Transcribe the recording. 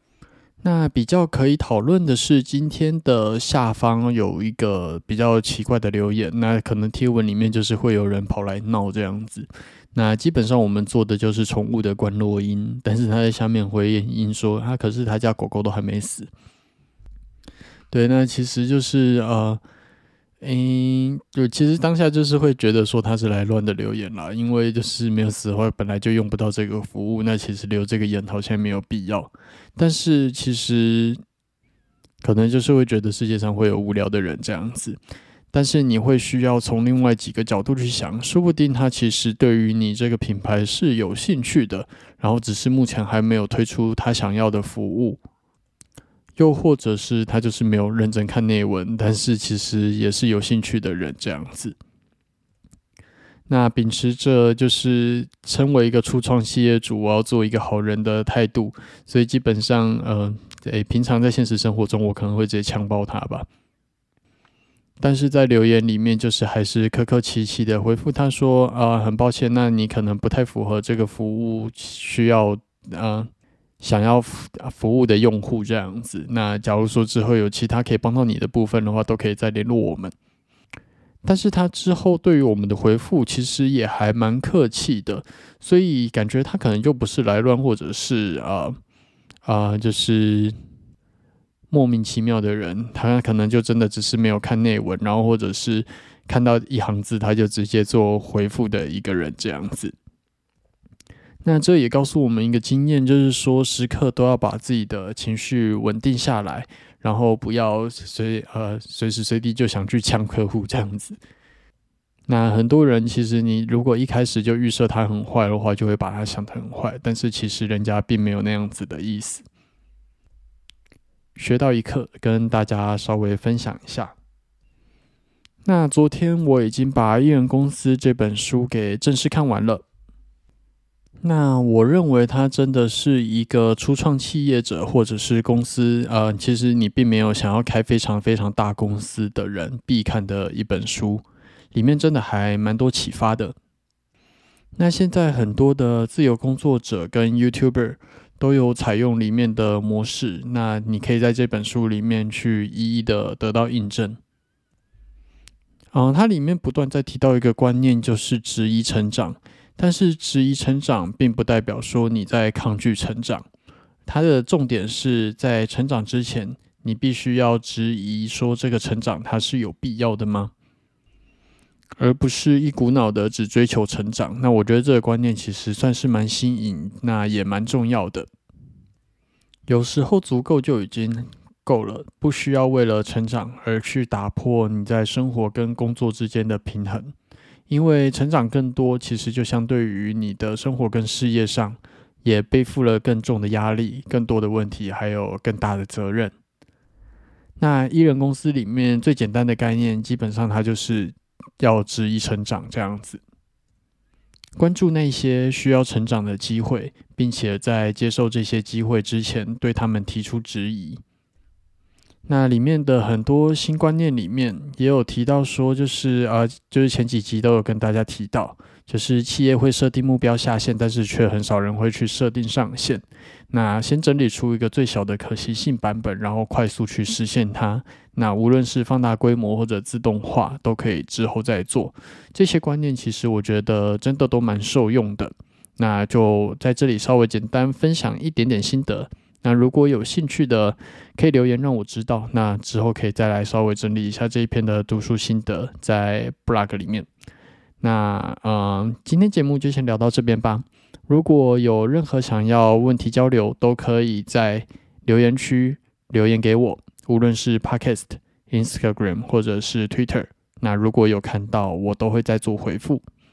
那比较可以讨论的是，今天的下方有一个比较奇怪的留言。那可能贴文里面就是会有人跑来闹这样子。那基本上我们做的就是宠物的关落音，但是他在下面回音说，他可是他家狗狗都还没死。对，那其实就是呃。嗯，就其实当下就是会觉得说他是来乱的留言啦，因为就是没有死的话，本来就用不到这个服务，那其实留这个言好像没有必要。但是其实可能就是会觉得世界上会有无聊的人这样子，但是你会需要从另外几个角度去想，说不定他其实对于你这个品牌是有兴趣的，然后只是目前还没有推出他想要的服务。又或者是他就是没有认真看内文，但是其实也是有兴趣的人这样子。那秉持着就是成为一个初创企业主，我要做一个好人的态度，所以基本上，呃，诶，平常在现实生活中，我可能会直接强暴他吧。但是在留言里面，就是还是客客气气的回复他说，啊，很抱歉，那你可能不太符合这个服务需要，啊。想要服服务的用户这样子，那假如说之后有其他可以帮到你的部分的话，都可以再联络我们。但是他之后对于我们的回复其实也还蛮客气的，所以感觉他可能就不是来乱，或者是啊啊，就是莫名其妙的人。他可能就真的只是没有看内文，然后或者是看到一行字他就直接做回复的一个人这样子。那这也告诉我们一个经验，就是说时刻都要把自己的情绪稳定下来，然后不要随呃随时随地就想去抢客户这样子。那很多人其实你如果一开始就预设他很坏的话，就会把他想得很坏，但是其实人家并没有那样子的意思。学到一课，跟大家稍微分享一下。那昨天我已经把《艺人公司》这本书给正式看完了。那我认为它真的是一个初创企业者或者是公司，呃，其实你并没有想要开非常非常大公司的人必看的一本书，里面真的还蛮多启发的。那现在很多的自由工作者跟 YouTuber 都有采用里面的模式，那你可以在这本书里面去一一的得到印证。嗯，它里面不断在提到一个观念，就是质疑成长。但是质疑成长，并不代表说你在抗拒成长。它的重点是在成长之前，你必须要质疑说这个成长它是有必要的吗？而不是一股脑的只追求成长。那我觉得这个观念其实算是蛮新颖，那也蛮重要的。有时候足够就已经够了，不需要为了成长而去打破你在生活跟工作之间的平衡。因为成长更多，其实就相对于你的生活跟事业上也背负了更重的压力、更多的问题，还有更大的责任。那艺人公司里面最简单的概念，基本上它就是要质疑成长这样子。关注那些需要成长的机会，并且在接受这些机会之前，对他们提出质疑。那里面的很多新观念里面也有提到说，就是呃，就是前几集都有跟大家提到，就是企业会设定目标下限，但是却很少人会去设定上限。那先整理出一个最小的可行性版本，然后快速去实现它。那无论是放大规模或者自动化，都可以之后再做。这些观念其实我觉得真的都蛮受用的。那就在这里稍微简单分享一点点心得。那如果有兴趣的，可以留言让我知道。那之后可以再来稍微整理一下这一篇的读书心得，在 blog 里面。那嗯，今天节目就先聊到这边吧。如果有任何想要问题交流，都可以在留言区留言给我，无论是 podcast、Instagram 或者是 Twitter。那如果有看到，我都会再做回复。